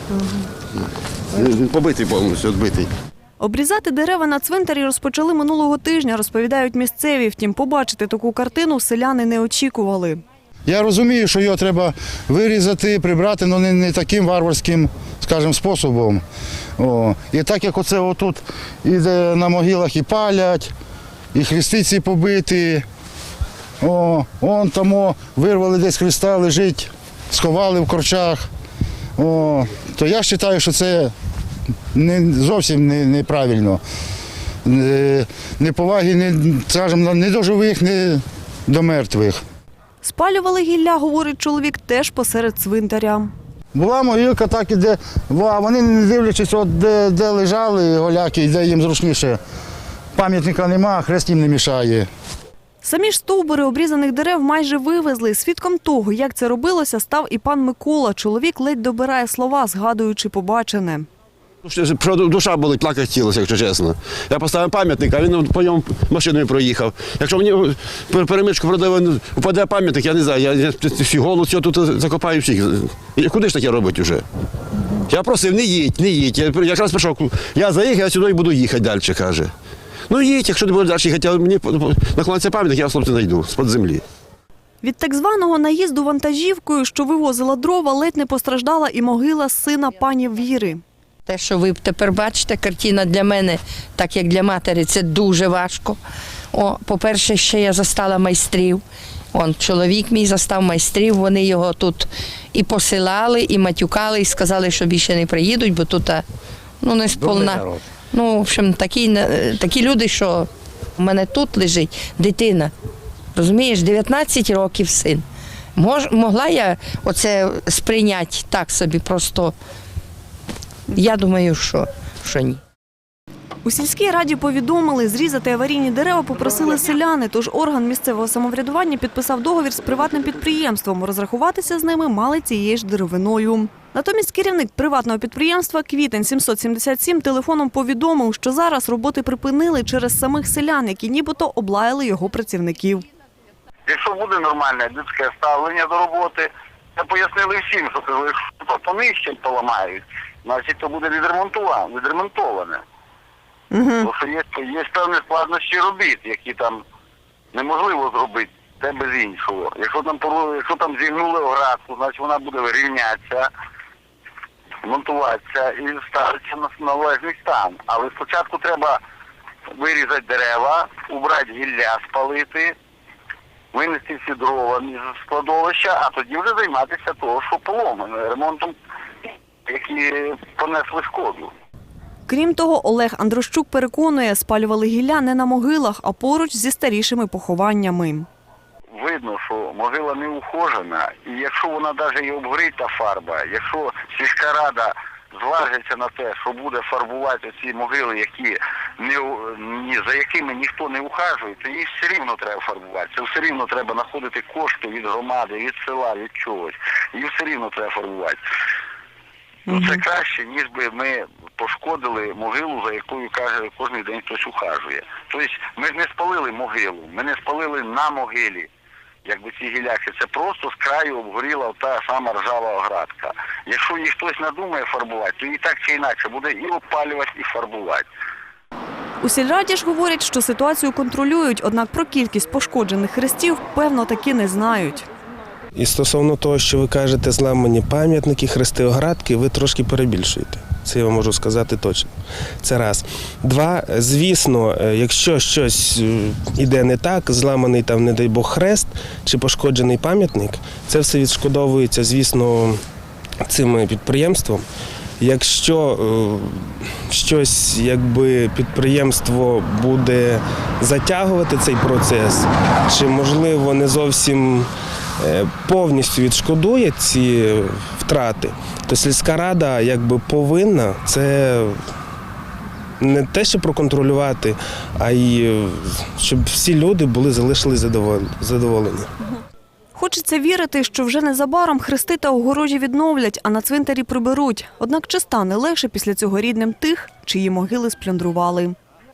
Він побитий повністю, відбитий. Обрізати дерева на цвинтарі розпочали минулого тижня, розповідають місцеві. Втім, побачити таку картину селяни не очікували. Я розумію, що його треба вирізати, прибрати, але не, таким варварським, скажімо, способом. О. І так як оце отут іде на могилах і палять, і хрестиці побиті. Он там вирвали десь хреста, лежить, сховали в корчах. О, то я вважаю, що це не, зовсім неправильно. Не, неповаги не, скажімо, не до живих, не до мертвих. Спалювали гілля, говорить чоловік, теж посеред цвинтаря. Була могилка, так і де, а вони не дивлячись, от де, де лежали голяки, де їм зручніше. Пам'ятника нема, хрест їм не мішає. Самі ж стовбури обрізаних дерев майже вивезли. Свідком того, як це робилося, став і пан Микола. Чоловік ледь добирає слова, згадуючи побачене. Що Душа болить, плакати хотілося, якщо чесно. Я поставив пам'ятник, а він по ньому машиною проїхав. Якщо мені перемичку продав, упаде пам'ятник, я не знаю, я, я всі голос цього тут закопаю всіх. Куди ж таке робити вже? Я просив, не їдь, не їдь. Я якраз прийшов, я заїхав, я сюди буду їхати далі, каже. Ну їдь, якщо не будеш далі їхати, а мені наклониться пам'ятник, я хлопці знайду з-під землі. Від так званого наїзду вантажівкою, що вивозила дрова, ледь не постраждала і могила сина пані Віри. Те, що ви тепер бачите, картина для мене, так як для матері, це дуже важко. О, по-перше, ще я застала майстрів. Он чоловік мій застав майстрів, вони його тут і посилали, і матюкали, і сказали, що більше не приїдуть, бо тут ну, не сповна. Ну, в общем, такі, такі люди, що у мене тут лежить дитина. Розумієш, 19 років син. Мож, могла я оце сприйняти так собі просто. Я думаю, що, що ні. У сільській раді повідомили, зрізати аварійні дерева попросили селяни, тож орган місцевого самоврядування підписав договір з приватним підприємством. Розрахуватися з ними мали цією ж деревиною. Натомість керівник приватного підприємства Квітень 777 телефоном повідомив, що зараз роботи припинили через самих селян, які нібито облаяли його працівників. Якщо буде нормальне людське ставлення до роботи, це пояснили всім, що щось понищать, поламають, значить то буде відремонтоване. відремонтоване. Тому що є, є певні складнощі робіт, які там неможливо зробити те без іншого. Якщо там пору- якщо там зігнули оградку, значить вона буде вирівнятися, монтуватися і ставитися на належний стан. Але спочатку треба вирізати дерева, убрати гілля, спалити, винести всі дрова з складовища, а тоді вже займатися того, що поломано, ремонтом, які понесли шкоду. Крім того, Олег Андрощук переконує, спалювали гілля не на могилах, а поруч зі старішими похованнями. Видно, що могила не ухожена, і якщо вона навіть і обгорить та фарба, якщо сільська рада зважиться на те, що буде фарбувати ці могили, які не ні за якими ніхто не ухажує, то їх все рівно треба фарбувати. Це все рівно треба знаходити кошти від громади, від села, від чогось. Їх все рівно треба фарбувати. Ну, це краще, ніж би ми пошкодили могилу, за якою каже кожен день хтось ухажує. Тобто ми ж не спалили могилу, ми не спалили на могилі. Якби ці гіляки, це просто з краю обгоріла та сама ржава оградка. Якщо їх хтось надумає фарбувати, то і так чи інакше буде і опалювати, і фарбувати. У сільраді ж говорять, що ситуацію контролюють, однак про кількість пошкоджених хрестів, певно, таки не знають. І стосовно того, що ви кажете, зламані пам'ятники, хрести оградки, ви трошки перебільшуєте. Це я вам можу сказати точно. Це раз. Два, звісно, е, якщо щось е, іде не так, зламаний там, не дай Бог, хрест чи пошкоджений пам'ятник, це все відшкодовується, звісно, цим підприємством. Якщо е, щось, якби підприємство буде затягувати цей процес, чи можливо не зовсім е, повністю відшкодує ці втрати, то сільська рада якби повинна це не те, що проконтролювати, а й е, щоб всі люди були задовол- задоволені. Хочеться вірити, що вже незабаром хрести та огорожі відновлять, а на цвинтарі приберуть. Однак чи стане легше після цього рідним тих, чиї могили сплюндрували?